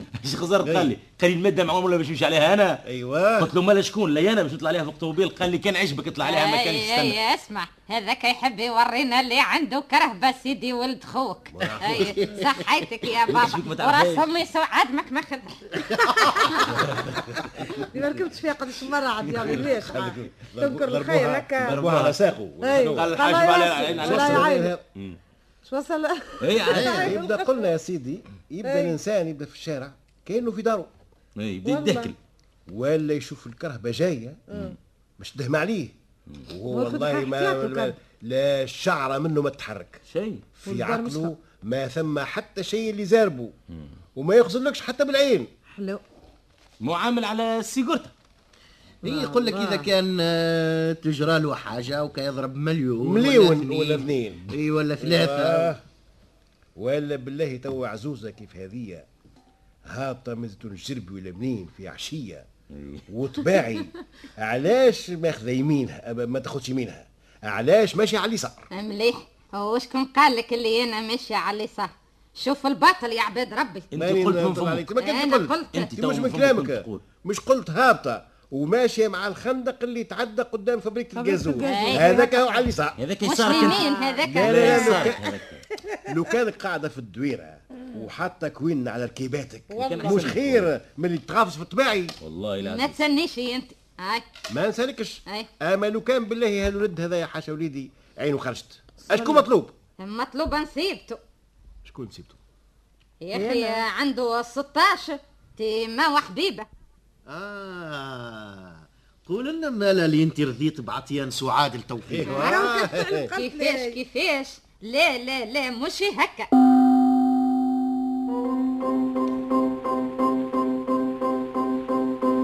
ايش غزار قال لي قال لي الماده معموله باش نمشي عليها انا ايوه قلت له مالا شكون لا انا باش نطلع عليها في الطوموبيل قال لي كان عجبك اطلع عليها ما كانش أي- استنى أي اسمع هذاك يحب يورينا اللي عنده كرهبة سيدي ولد خوك أي، صحيتك يا إيش بك ما بابا تعرفهاش؟ وراسهم يسوع عاد ماك ماخذ ما ركبتش فيها قداش مرة عاد يا ليش عاد. تذكر الخير ضربوها- هكا ضربوها على ساقه أي. ولا شنو؟ قال الحاج الله على- يعافيك. على- الله على- يعينك شو وصل اي عاد. يبدا قلنا يا سيدي أيوة. يبدا الانسان يبدا في الشارع كانه في داره اي يبدا والله. يتدهكل ولا يشوف الكرهبه جايه مش تدهم عليه وهو واخد والله احتياطه ما, ما كان. لا شعره منه ما تحرك شيء في والدار مش عقله ما ثم حتى شيء اللي زاربه وما يغسلكش حتى بالعين حلو معامل على السيجورتا إيه، يقول لك اذا كان آه، تجرى له حاجه وكان يضرب مليون ولا مليون اثنين. ولا اثنين اي ولا ثلاثه آه. ولا بالله تو عزوزه كيف هذية هابطه من زيتون الجربي ولا منين في عشيه أيوه. وطباعي علاش ماخذه يمينها أب- ما تاخذش يمينها علاش ماشي على اليسار مليح وشكون قال لك اللي أنا ماشية على اليسار شوف الباطل يا عباد ربي انت ماني قلت من نطلع فمك عليك. ما كنت أنا قلت قلت. أنت انت تو مش من من فمك كنت كلامك تقول. مش قلت هابطه وماشيه مع الخندق اللي تعدى قدام فابريك الجازو الجازو. هذاك هو على اليسار هذاك مش يسارك أنت. يمين لا، هذاك لا لا، يسارك لا. هذاك لو كان قاعده في الدويره وحاطه كوين على ركيباتك والله. مش خير من اللي تغافص في طباعي والله ما لا تسنيش انت هاي ما نسالكش أي. اما لو كان بالله هالولد هذا يا حاشا وليدي عينه خرجت اشكون مطلوب مطلوب نصيبته شكون نسيبته يا اخي عنده 16 تيما وحبيبه اه قول لنا مالا اللي انت رضيت بعطيان سعاد لتوفيق إيه. كيفاش كيفاش لا لا لا مش هكا